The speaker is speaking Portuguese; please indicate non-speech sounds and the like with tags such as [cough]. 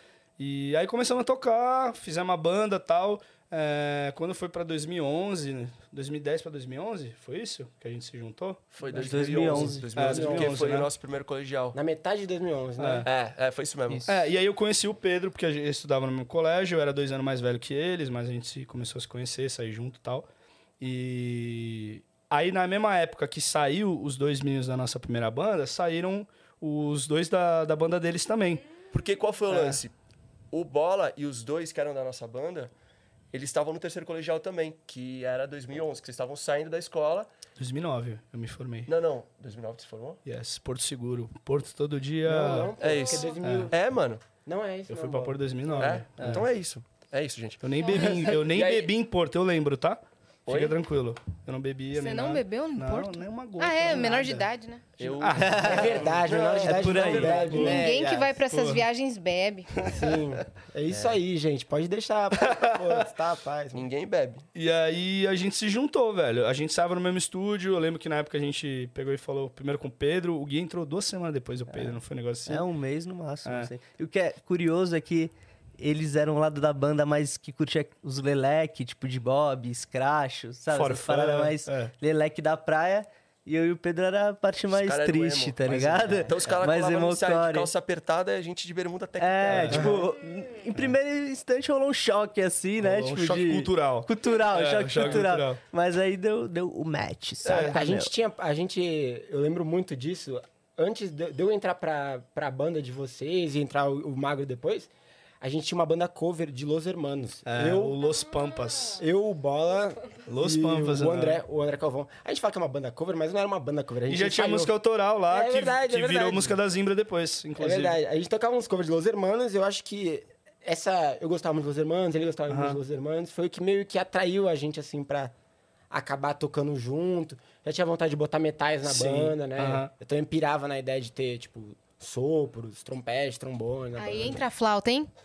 E aí começamos a tocar, fizemos uma banda e tal. É, quando foi pra 2011, né? 2010 pra 2011, foi isso que a gente se juntou? Foi Acho que 2011. 2011, 2011, porque 2011, foi né? o nosso primeiro colegial. Na metade de 2011, né? É, é, foi isso mesmo. Isso. É, e aí eu conheci o Pedro, porque a gente- eu estudava no mesmo colégio, eu era dois anos mais velho que eles, mas a gente se- começou a se conhecer, sair junto e tal. E aí, na mesma época que saiu os dois meninos da nossa primeira banda, saíram os dois da, da banda deles também. Porque qual foi o É. lance? O Bola e os dois que eram da nossa banda, eles estavam no terceiro colegial também, que era 2011, que vocês estavam saindo da escola. 2009, eu me formei. Não, não, 2009 você formou? Yes, Porto Seguro. Porto todo dia. Não, não, pô, É porque isso. 2000. É, mano. Não é isso, eu não, fui pra bola. Porto 2009. É? Então é isso. É isso, [laughs] gente. Eu nem bebi, eu nem E aí- bebi em Porto, eu lembro, tá? Oi? Fica tranquilo. Eu não bebia, Você nem não nada. bebeu no não, Porto? nem uma gota. Ah, é, menor de nada. idade, né? Eu... É verdade, menor de idade por não aí. bebe, né? Ninguém que Yes. vai pra essas viagens bebe. Sim. É isso aí, gente. Pode deixar. Pô, [laughs] pô, tá, rapaz. Ninguém bebe. E aí a gente se juntou, velho. A gente estava no mesmo estúdio. Eu lembro que na época a gente pegou e falou primeiro com o Pedro. O Gui entrou duas semanas depois do Pedro, não foi um negócio assim? É um mês no máximo. É. assim. E o que é curioso é que eles eram o lado da banda mais que curtia os leleque, tipo de Bob, Scratch, sabe? Forfã, Essas paradas mais é. leleque da praia. E eu e o Pedro era a parte mais cara eram triste, emo, tá mais ligado? Então os caras mais colavam no ensaio de emocore. calça apertada e a gente de bermuda até que É, tipo, em primeiro instante rolou um choque, assim, né? Rolou um tipo, choque de- cultural. Cultural, É, choque, um choque cultural. cultural. Mas aí deu, deu o match, sabe? É, A gente tinha. A gente. Eu lembro muito disso. Antes de de eu entrar pra, pra banda de vocês e entrar o, o Magro depois, a gente tinha uma banda cover de Los Hermanos. É, eu, o Los Pampas. eu, o Bola. Los e Pampas, o né? André, o André Calvão. A gente fala que é uma banda cover, mas não era uma banda cover. A E gente já tinha ensaiou. música autoral lá, É que, verdade, que é virou verdade. música da Zimbra depois, É inclusive. verdade. A gente tocava uns covers de Los Hermanos, eu acho que essa. Eu gostava muito de Los Hermanos, ele gostava muito de Los Hermanos. Foi o que meio que atraiu a gente, assim, pra acabar tocando junto. Já tinha vontade de botar metais na Sim, banda, né? aham. Eu também pirava na ideia de ter, tipo, sopros, trompetes, trombone. Na Aí banda. entra a flauta, hein?